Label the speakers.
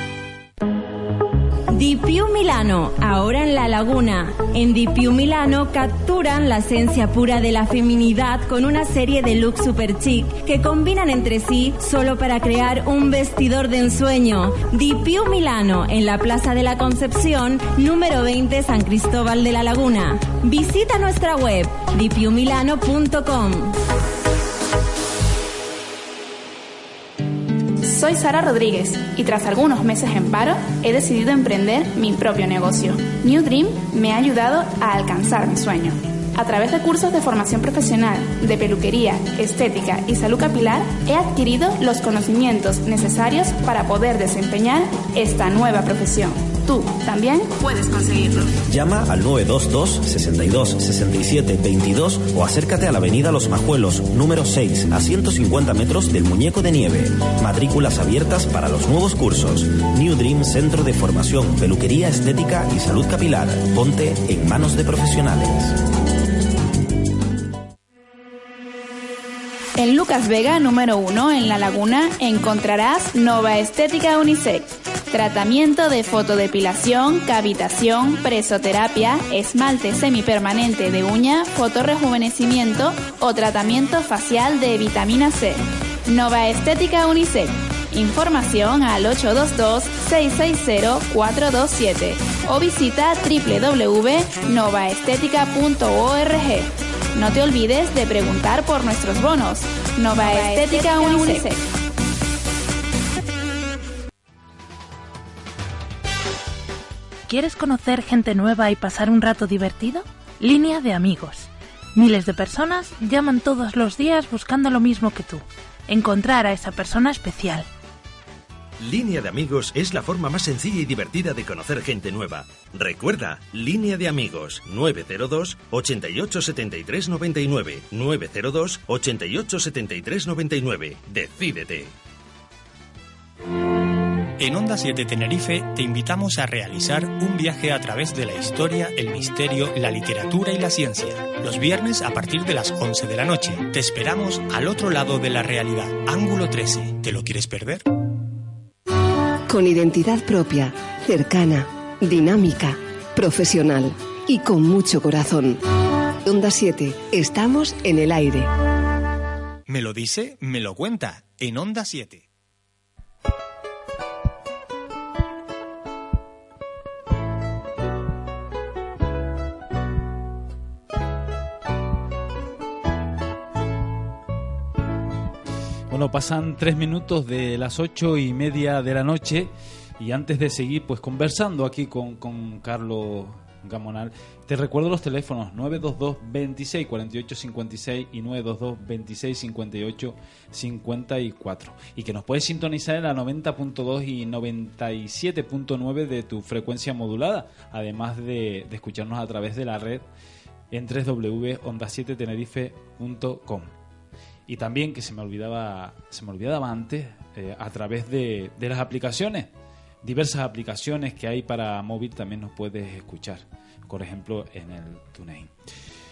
Speaker 1: Di Più Milano, ahora en La Laguna. En Di Più Milano capturan la esencia pura de la feminidad con una serie de looks super chic que combinan entre sí solo para crear un vestidor de ensueño. Di Più Milano, en la Plaza de la Concepción, número 20 San Cristóbal de la Laguna. Visita nuestra web dipiumilano.com.
Speaker 2: Soy Sara Rodríguez y tras algunos meses en paro he decidido emprender mi propio negocio. New Dream me ha ayudado a alcanzar mi sueño. A través de cursos de formación profesional, de peluquería, estética y salud capilar, he adquirido los conocimientos necesarios para poder desempeñar esta nueva profesión. Tú también puedes conseguirlo.
Speaker 3: Llama al 922 62 67 22 o acércate a la avenida Los Majuelos, número 6, a 150 metros del Muñeco de Nieve. Matrículas abiertas para los nuevos cursos. New Dream Centro de Formación, Peluquería Estética y Salud Capilar. Ponte en manos de profesionales.
Speaker 2: En Lucas Vega, número 1, en La Laguna, encontrarás Nova Estética Unisex. Tratamiento de fotodepilación, cavitación, presoterapia, esmalte semipermanente de uña, fotorrejuvenecimiento o tratamiento facial de vitamina C. Nova Estética Unisex. Información al 822-660-427 o visita www.novaestetica.org. No te olvides de preguntar por nuestros bonos. Nova, Estética, Unisex.
Speaker 4: ¿Quieres conocer gente nueva y pasar un rato divertido? Línea de amigos. Miles de personas llaman todos los días buscando lo mismo que tú. Encontrar a esa persona especial.
Speaker 5: Línea de amigos es la forma más sencilla y divertida de conocer gente nueva. Recuerda, Línea de amigos 902 88 73 99 902 88 73 99. Decídete.
Speaker 6: En Onda 7 Tenerife te invitamos a realizar un viaje a través de la historia, el misterio, la literatura y la ciencia. Los viernes a partir de las 11 de la noche. Te esperamos al otro lado de la realidad. Ángulo 13. ¿Te lo quieres perder?
Speaker 7: Con identidad propia, cercana, dinámica, profesional y con mucho corazón. Onda 7, estamos en el aire.
Speaker 6: Me lo dice, me lo cuenta. En Onda 7.
Speaker 8: Bueno, pasan tres minutos de las ocho y media de la noche y antes de seguir pues conversando aquí con, con Carlos Gamonal, te recuerdo los teléfonos 922 26 48 56 y 922 26 58 54 y que nos puedes sintonizar en la 90.2 y 97.9 de tu frecuencia modulada, además de, de escucharnos a través de la red en www.onda7tenerife.com y también que se me olvidaba se me olvidaba antes eh, a través de, de, las aplicaciones. Diversas aplicaciones que hay para móvil también nos puedes escuchar por ejemplo en el TuneIn.